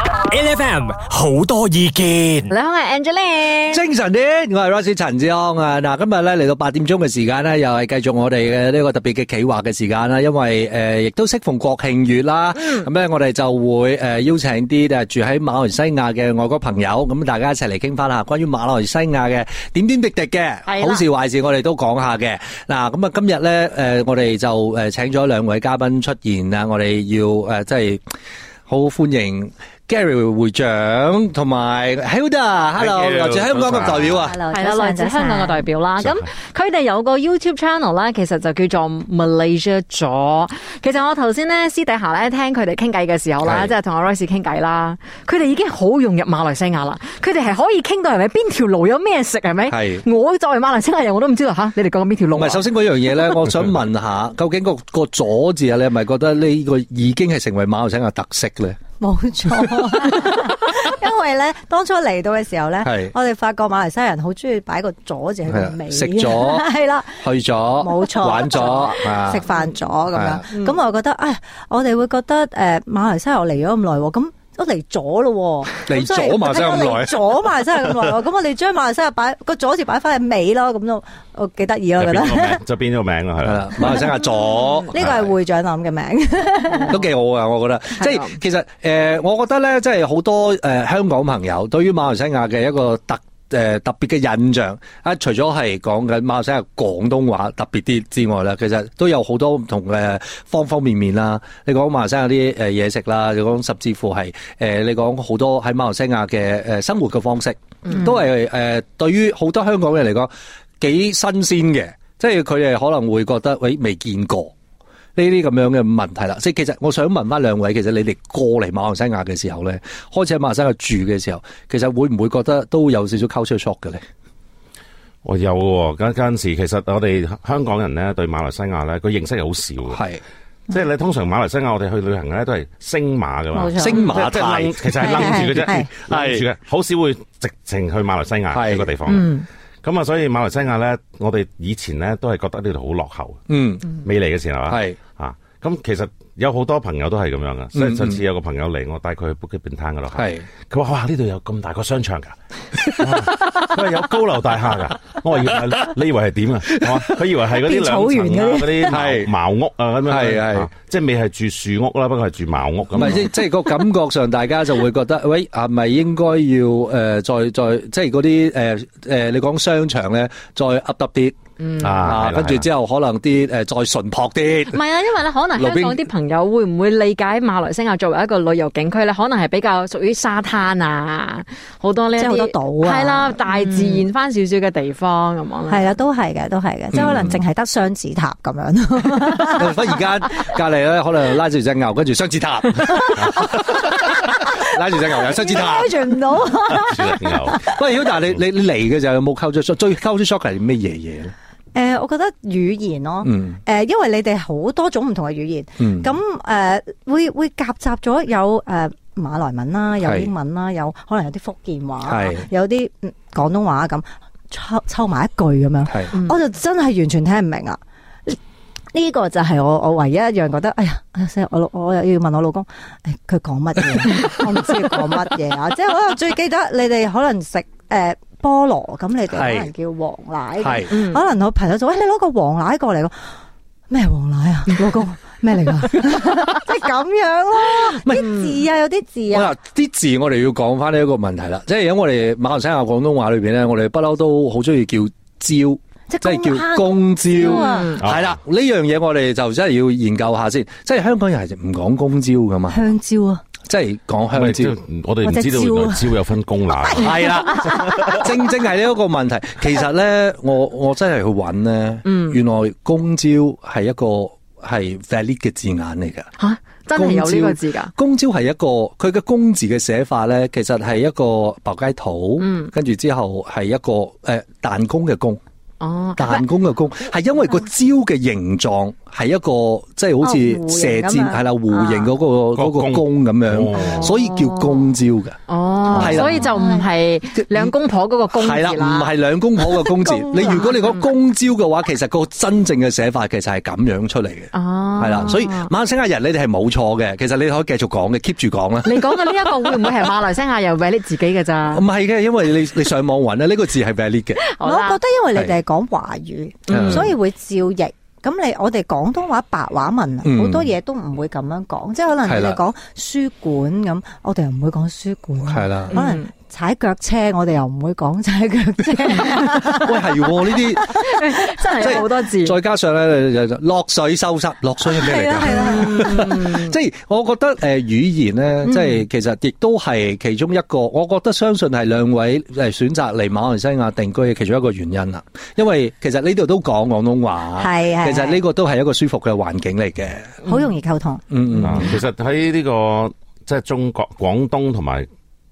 ，LFM 好多意見你。好，我係 Angeline。精神啲，我係 Rosie 陳志康啊！嗱，今日咧嚟到八點鐘嘅時間咧，又係繼續我哋嘅呢個特別嘅企劃嘅時間啦。因為誒，亦、都適逢國慶月啦，咁咧、我哋就會誒、呃邀請啲誒住喺馬來西亞嘅外國朋友，咁大家一齊嚟傾翻下關於馬來西亞嘅點點滴滴嘅係啦好事壞事，我哋都講下嘅。嗱，咁啊，今日咧誒，我哋就誒請咗兩位嘉賓出現啦，我哋要誒、呃即係好歡迎 Gary 會長同埋 Hilda，Hello， Thank you，來自香港嘅代表啊。 Hello，係啦，來自香港嘅代表啦。咁佢哋有個 YouTube channel 啦，其實就叫做 Malaysia 咗。其實我頭先咧私底下咧聽佢哋傾偈嘅時候啦，係即係同阿 Royce 傾偈啦，佢哋已經好融入馬來西亞啦。佢哋係可以傾到係咪邊條路有咩食係咪？係我作為馬來西亞人，我都唔知道吓，你哋講緊邊條路唔啊係，？首先嗰樣嘢 咧，我想問下， 究竟個個左字啊，你係咪覺得呢個已經係成為馬來西亞特色咧？冇錯， 因為咧當初嚟到嘅時候係咧，我哋發覺馬來西亞人好中意擺個左字喺係啊個尾，食咗 係啦，去咗，冇錯玩咗，啊食飯咗咁啊樣。咁我覺得，唉，我哋會覺得誒馬來西亞我嚟咗咁耐喎，咁。都嚟咗咯喎， 嚟咗馬來西亞咁耐嚟咗馬來西亞咁耐喎，咁我哋將馬來西亞擺個左字擺翻喺尾咯，咁都我幾得意咯，我覺得呢就變咗名啦，係係啦。啦，馬來西亞左， 個係會長諗嘅名。嗯都幾好啊！我覺得，即係其實誒、呃我覺得咧，即係好多誒、呃香港朋友對於馬來西亞嘅一個特誒、呃特別嘅印象啊，除咗係講緊馬來西亞廣東話特別啲之外啦，其實都有好多唔同嘅呃方方面面啦。你講馬來西亞啲誒嘢食啦，你講甚至乎係誒、呃你講好多喺馬來西亞嘅誒生活嘅方式，都係誒、呃、對於好多香港人嚟講幾新鮮嘅，即係佢哋可能會覺得喂未見過。呢啲咁樣嘅問題啦，即係其實我想問翻兩位，其實你哋過嚟馬來西亞嘅時候咧，開始喺馬來西亞住嘅時候，其實會唔會覺得都有少少 culture shock 嘅咧？我哦有喎，嗰嗰陣時其實我哋香港人咧對馬來西亞咧個認識係好少嘅，係即係你通常馬來西亞我哋去旅行咧都係星馬噶嘛，冇錯星即馬係即係泰楞其實係楞住嘅係啫，楞住嘅，好少會直情去馬來西亞係呢個地方。嗯，咁啊，所以馬來西亞咧，我哋以前咧都係覺得呢度好落後，嗯，未嚟嘅時候啊，係啊，咁其實有好多朋友都係咁樣嘅，所以上次有個朋友嚟，我帶佢去 Bukit Bintang 嘅咯，係佢話：哇！呢度有咁大個商場㗎，哇佢話有高樓大廈㗎。我話以為你以為係點啊？我話佢以為係嗰變草啲原兩層啊嗰嗰啲係茅茅屋啊咁樣，係係啊即係未係住樹屋啦，不過係住茅屋唔係咁即啊。即係個感覺上，大家就會覺得喂，係咪應該要誒、呃再再即係嗰啲誒誒你講商場咧，再 up up 啲啊，跟住之後後可能啲誒、呃再淳樸啲唔。係啊，因為咧可能路香邊港啲朋友會唔會理解馬來西亞作為一個旅遊景區咧？可能係比較屬於沙灘啊，好多呢一即係啲好多島啊係啦，大自然翻少少嘅地方咁樣啦。係啦，都係嘅，都係嘅，即係嗯可能淨係得雙子塔咁樣咯。 忽然間隔離咧，可能拉住只牛，跟住雙子塔，拉住只牛又雙子 塔。開住唔到，喂，Hilda，你你你嚟嘅時候有冇 culture shock？最 culture shock 係咩嘢嘢咧？诶，呃我覺得語言咯，嗯诶，因為你哋好多種唔同嘅語言，嗯，哦咁呃诶會會夾雜咗有诶馬來文啦，有係英文啦，有可能有啲福建話，係有啲嗯廣東話咁，抽抽埋一句咁樣，係我就真嗯係完全聽唔明啊！呢個就係我我唯一一樣覺得，哎呀，哎呀死啦我老我又要問我老公，誒佢講乜 嘢？我唔知佢講乜嘢啊！即係我最記得你哋可能食誒、呃菠蘿，咁你哋可能叫黃奶，係嗯可能我朋友就喂你攞個黃奶過嚟咯，咩黃奶啊，老公咩嚟㗎？即係咁樣咯，啲字啊有啲字我啊，嗱啲字我哋要講翻呢一個問題啦，即係喺我哋馬來西亞廣東話裏邊咧，我哋不嬲都好中意叫蕉，即即係係叫公公蝦蕉。啊，係啦，呢樣嘢我哋就真係要研究下先。即係香港人係唔講公蕉噶嘛，香蕉啊，即係講我香蕉。哋唔知道原啊來蕉有分公乸，啊系啦， 正正係呢一個問題。其實咧，我我真係去揾咧，嗯原來公招係一個係 valid 嘅字眼嚟㗎。吓、真係有呢個字㗎。公招係一個佢嘅公字嘅寫法咧，其實係一個白雞土，嗯跟住之後係一個诶、呃彈弓嘅弓，哦， 彈弓嘅弓，係因為個招嘅形狀係一個即係好哦弧似形射咁箭啊係啦，弧形嗰個啊嗰個個弓咁樣，哦所以叫弓招嘅。哦，係啦所以就唔係兩公婆嗰個公字係啦，唔啦，係兩公婆嘅公字。公你乸如果你講公招嘅話，其實個真正嘅寫法其實係咁樣出嚟嘅。哦，係啦，所以馬來西亞人你哋係冇錯嘅，其實你可以繼續講嘅，keep 住講啦。你講嘅呢一個會唔會係馬來西亞人 v a l i d 自己嘅咋唔？係嘅，因為你你上網揾咧，呢個字係 valid 嘅，好我啦覺得因為你哋係講華語，嗯所以會照譯。咁你我哋廣東話白話文啊嗯好多嘢都唔會咁樣講，即係可能係你啦哋講書館咁，我哋又唔會講書館。係啦。可嗯能踩腳車，我哋又唔會講踩腳車。喂，係喎，呢 真係有好多字 啲，再加上咧就就落水收濕，落水啊係咩嚟㗎？啦，嗯即係我覺得誒、呃、語言咧，即係其實亦都係其中一個，我覺得相信係兩位誒選擇嚟馬來西亞定居嘅其中一個原因啦。因為其實呢度都講廣東話，係係其實呢個都係一個舒服嘅環境嚟嘅。好容易溝通。嗯嗯啊，其實喺呢、個即係中國廣東同埋